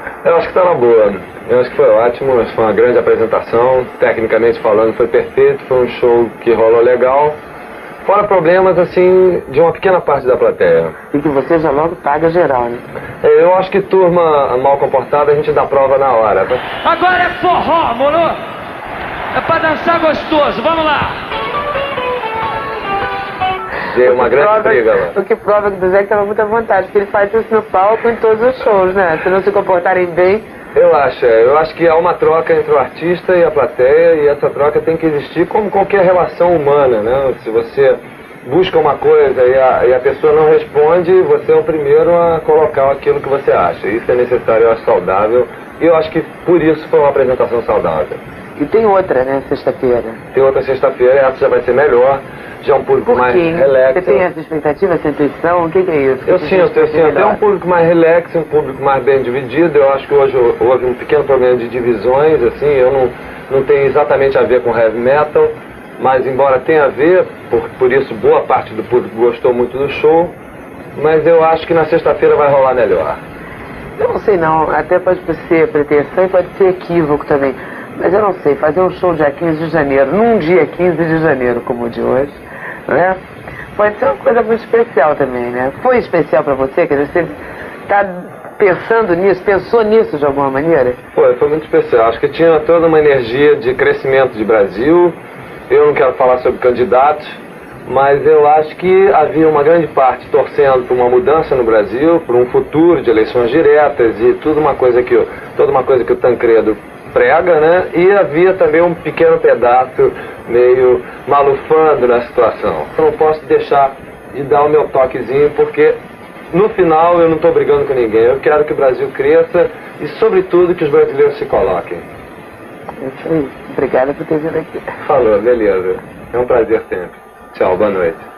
eu acho que tá na boa. Eu acho que foi ótimo, foi uma grande apresentação, tecnicamente falando foi perfeito, foi um show que rolou legal. Fora problemas, assim, de uma pequena parte da plateia. E que você já logo paga geral, né? É, eu acho que turma mal comportada a gente dá prova na hora. Tá? Agora é forró, moro? É pra dançar gostoso, vamos lá! Deu uma grande prova, briga lá. O que prova que o Zé tava muita vontade, porque ele faz isso no palco em todos os shows, né? Se não se comportarem bem, acho, é. eu acho que há uma troca entre o artista e a plateia e essa troca tem que existir como qualquer relação humana, né? Se você busca uma coisa e a, e a pessoa não responde, você é o primeiro a colocar aquilo que você acha. Isso é necessário, eu acho saudável e eu acho que por isso foi uma apresentação saudável. E tem outra, né, sexta-feira? Tem outra sexta-feira, essa já vai ser melhor já é um público mais relax. Você tem essa expectativa, essa intuição? O que, que é isso? Eu sinto, eu sinto. É um público mais relax, um público mais bem dividido. Eu acho que hoje houve um pequeno problema de divisões, assim, eu não, não tenho exatamente a ver com heavy metal, mas embora tenha a ver, por, por isso boa parte do público gostou muito do show, mas eu acho que na sexta-feira vai rolar melhor. Eu não sei não, até pode ser pretensão e pode ser equívoco também. Mas eu não sei, fazer um show dia 15 de janeiro, num dia 15 de janeiro como o de hoje, né? Pode ser uma coisa muito especial também, né? Foi especial para você? Quer dizer, você está pensando nisso, pensou nisso de alguma maneira? Foi, foi muito especial. Acho que tinha toda uma energia de crescimento de Brasil. Eu não quero falar sobre candidatos, mas eu acho que havia uma grande parte torcendo por uma mudança no Brasil, por um futuro de eleições diretas e tudo uma coisa que toda uma coisa que o Tancredo prega, né? E havia também um pequeno pedaço meio malufando na situação. Eu não posso deixar de dar o meu toquezinho, porque no final eu não estou brigando com ninguém. Eu quero que o Brasil cresça e, sobretudo, que os brasileiros se coloquem. Isso aí. Obrigada por ter vindo aqui. Falou, beleza. É um prazer sempre. Tchau, boa noite.